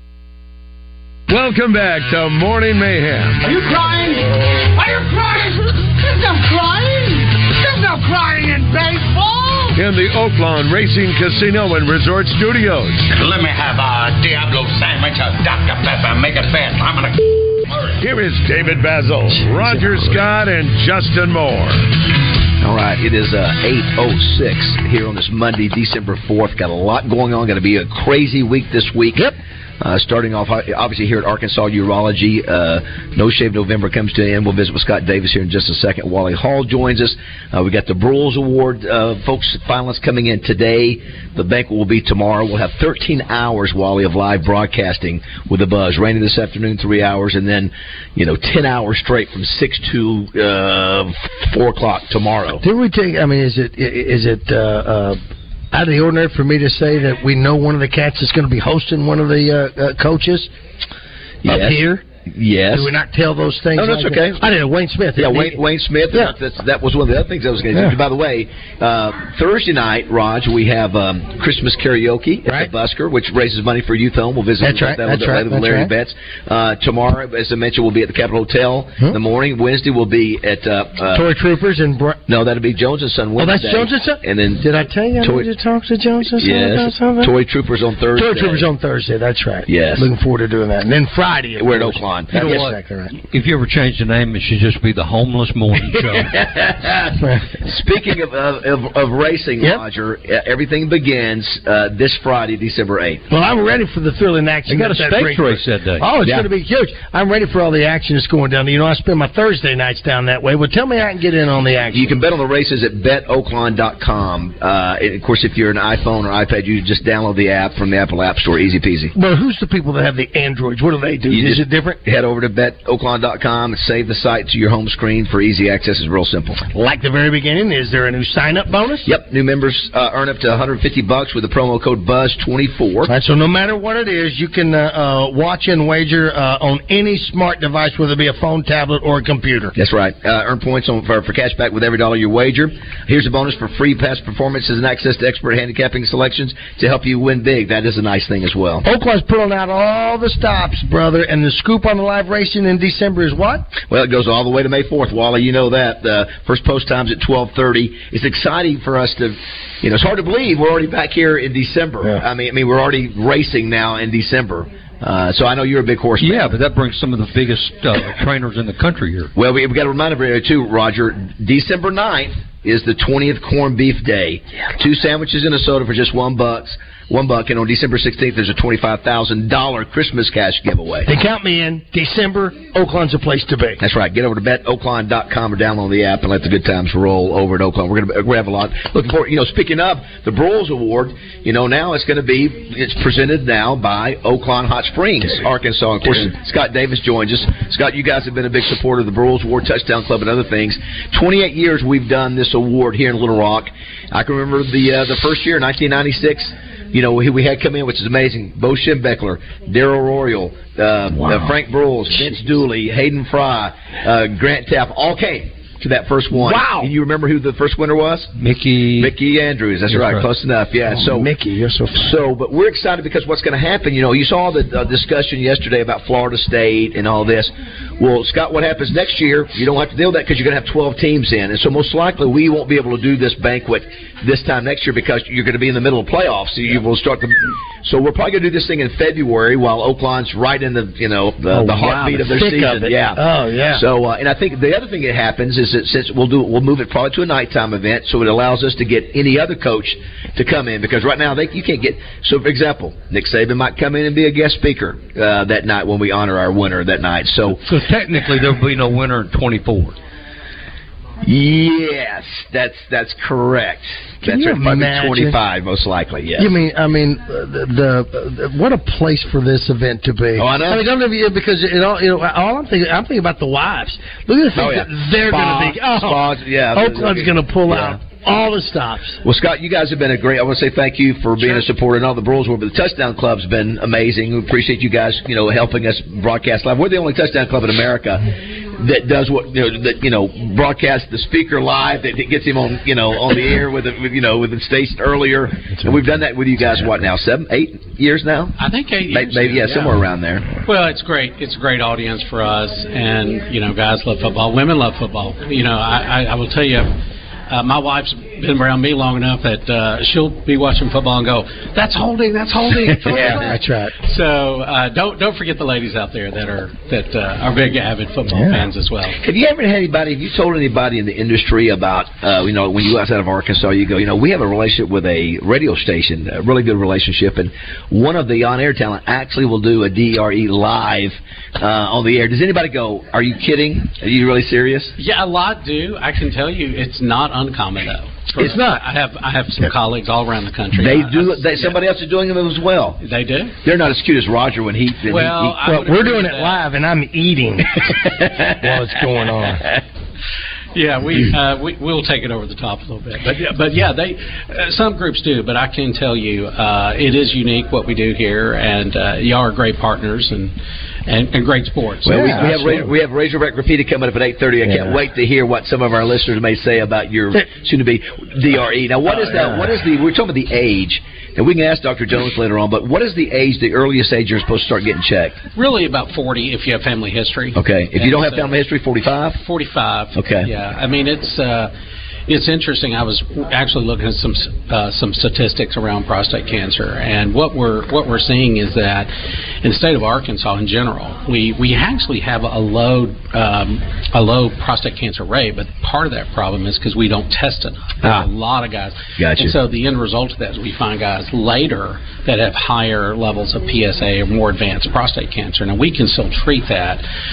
Welcome back to Morning Are Mayhem. you crying? Are you crying? There's no crying. There's no crying in baseball. In the Oaklawn Racing Casino and Resort Studios. Let me have a Diablo sandwich, a Dr. Pepper, make it fast. I'm gonna. Here is David Basil, Roger Scott, and Justin Moore. All right, it is uh, 8.06 here on this Monday, December 4th. Got a lot going on. Going to be a crazy week this week. Yep. Uh, starting off, obviously, here at Arkansas Urology, uh, No Shave November comes to an end. We'll visit with Scott Davis here in just a second. Wally Hall joins us. Uh, we got the Brewers Award uh, folks finalists coming in today. The banquet will be tomorrow. We'll have 13 hours, Wally, of live broadcasting with the Buzz. Raining this afternoon, three hours, and then you know, 10 hours straight from six to uh, four o'clock tomorrow. Did we take? I mean, is it is it uh, uh, out of the ordinary for me to say that we know one of the cats is going to be hosting one of the uh, uh, coaches Yes. up here? Yes. Do we not tell those things? No, that's like okay. that? I did a Wayne Smith. Yeah, didn't Wayne, he? Wayne Smith. Yeah. That's, that was one of the other things I was going to Yeah. do. By the way, uh, Thursday night, Raj, we have um, Christmas karaoke at the Busker, which raises money for Youth Home. We'll visit That's about right, that a little that's bit right, later with that's Larry Betts. Uh, tomorrow, as I mentioned, we'll be at the Capitol Hotel in the morning. Wednesday, we'll be at. Uh, uh, Toy Troopers and. Br- no, that'll be Jones and Son Oh, that's Wednesday. Jones and Son? And then did I tell you I Toy- need to talk to Johnson about yes, something? Toy Troopers on Thursday. Toy Troopers on Thursday. That's right. Yes. Looking forward to doing that. And then Friday, of We're at course. Oakland. That's You know what? exactly right. If you ever change the name, it should just be the Homeless Morning Show. Speaking of of, of, of racing, Roger, uh, everything begins uh, this Friday, December eighth. Well, I'm ready for the thrilling action. You got a that that stakes brings. race that day. Oh, it's Yeah. going to be huge. I'm ready for all the action that's going down. You know, I spend my Thursday nights down that way. Well, tell me I can get in on the action. You can bet on the races at betoakland.com. Uh, and of course, if you're an iPhone or iPad, you just download the app from the Apple App Store. Easy peasy. Well, who's the people that have the androids? What do they do? You Is just it different? Head over to betoakland.com and save the site to your home screen for easy access. It's real simple. Like the very beginning, is there a new sign-up bonus? Yep, new members uh, earn up to 150 bucks with the promo code BUZZ24. All right, so no matter what it is, you can uh, uh, watch and wager uh, on any smart device, whether it be a phone, tablet, or a computer. That's right. Uh, earn points on, for, for cash back with every dollar you wager. Here's a bonus for free past performances and access to expert handicapping selections to help you win big. That is a nice thing as well. Oakland's pulling out all the stops, brother, and the scoop on the live racing in December is what? Well, it goes all the way to May 4th, Wally. You know that. The first post time's at 12:30. It's exciting for us to, you know, it's hard to believe we're already back here in December. I mean, I mean, we're already racing now in December. Uh, so I know you're a big horse. yeah, but that brings some of the biggest uh, trainers in the country here. Well, we, we got to remind everybody, too, Roger, December 9th is the 20th corned beef day. Two sandwiches and a soda for just one bucks, one buck. And on December 16th, there's a $25,000 Christmas cash giveaway. They count me in. December, Oakland's a place to be. That's right. Get over to betoakland.com or download the app and let the good times roll over at Oakland. We're going to we have a lot. Looking forward. You know, speaking of the Broyles Award, you know, now it's going to be it's presented now by Oakland Hot Springs, Arkansas. Of course, Scott Davis joins us. Scott, you guys have been a big supporter of the Broyles Award, Touchdown Club, and other things. Twenty-eight years we've done this award here in Little Rock. I can remember the uh, the first year, 1996 you know, we, we had come in, which is amazing. Bo Schembechler, Daryl Royal, uh, uh, Frank Brules, Vince Dooley, Hayden Fry, uh, Grant Taff, all came to that first one. Wow! And you remember who the first winner was? Mickey. Mickey Andrews. That's That's right. right. Close enough. Yeah. so Oh, Mickey, you're so. So, but we're excited because what's going to happen? You know, you saw the uh, discussion yesterday about Florida State and all this. Well, Scott, what happens next year? You don't have to deal with that because you're going to have 12 teams in, and so most likely we won't be able to do this banquet this time next year because you're going to be in the middle of playoffs. So you will start the. So we're probably going to do this thing in February while Oakland's right in the you know the, Oh, the wow, heartbeat the of their thick season. of it. Yeah. Oh, yeah. So so, uh, and I think the other thing that happens is that since we'll do we'll move it probably to a nighttime event, so it allows us to get any other coach to come in because right now they you can't get. So, for example, Nick Saban might come in and be a guest speaker uh, that night when we honor our winner that night. So, So technically, there'll be no winner in 24. yes, that's that's correct. Can that's you right, probably imagine? 25 most likely. Yes. You mean I mean uh, the, the what a place for this event to be? Oh, I know. I mean, I'm gonna be- because it all you know all I'm thinking I'm thinking about the wives. Look at the things Oh, yeah. that they're Spa- gonna be. Oh, spas, yeah. Oakland's gonna pull Yeah. out all the stops. Well, Scott, you guys have been a great. I want to say thank you for being a supporter and all the Bulls were, but the Touchdown Club's been amazing. We appreciate you guys, you know, helping us broadcast live. We're the only Touchdown Club in America that does what you know that you know broadcasts the speaker live that, that gets him on you know on the air with, it with you know with the station earlier. And we've done that with you guys what now seven eight years now? I think eight May- years Maybe yeah, now, yeah. somewhere around there. Well, it's great. It's a great audience for us, and you know, guys love football. Women love football. You know, I, I, I will tell you, uh, my wife's been around me long enough that uh, she'll be watching football and go, "That's holding. That's holding." it's holding." Yeah, that's right. So uh, don't don't forget the ladies out there that are that uh, are big avid football Yeah. fans as well. Have you ever had anybody? Have you told anybody in the industry about uh, you know when you go outside of Arkansas, you go, you know, we have a relationship with a radio station, a really good relationship, and one of the on-air talent actually will do a DRE live uh, on the air. Does anybody go? Are you kidding? Are you really serious? Yeah, a lot do. I can tell you, it's not uncommon though. For- It's not. I have I have some colleagues all around the country. Uh, They I- do. I- They, somebody else is doing them as well. They do. They're not as cute as Roger when he. when he- Well, he- I Well, would we're agree doing with it that. live, and I'm eating while it's going on. Yeah, we, uh, we we'll take it over the top a little bit, but yeah, but yeah, they uh, some groups do, but I can tell you uh, it is unique what we do here, and uh, you are great partners and and, and great sports. Well, we- Yeah, we, have absolutely. Razor, we have Razorback Graffiti coming up at eight thirty. I can't Yeah. wait to hear what some of our listeners may say about your soon-to-be DRE. E. Now, what is that? What is the? We're talking about the age, and we can ask Dr. Jones later on. But what is the age? The earliest age you're supposed to start getting checked? really about forty if you have family history. Okay, if you And don't have so- family history, forty-five. 45. Okay. Yeah, I mean it's uh, it's interesting. I was actually looking at some uh, some statistics around prostate cancer, and what we're what we're seeing is that in the state of Arkansas in general, we we actually have a low um, a low prostate cancer rate, but part of that problem is because we don't test enough. Ah. A lot of guys. Gotcha. And so the end result of that is we find guys later that have higher levels of PSA or more advanced prostate cancer. Now we can still treat that,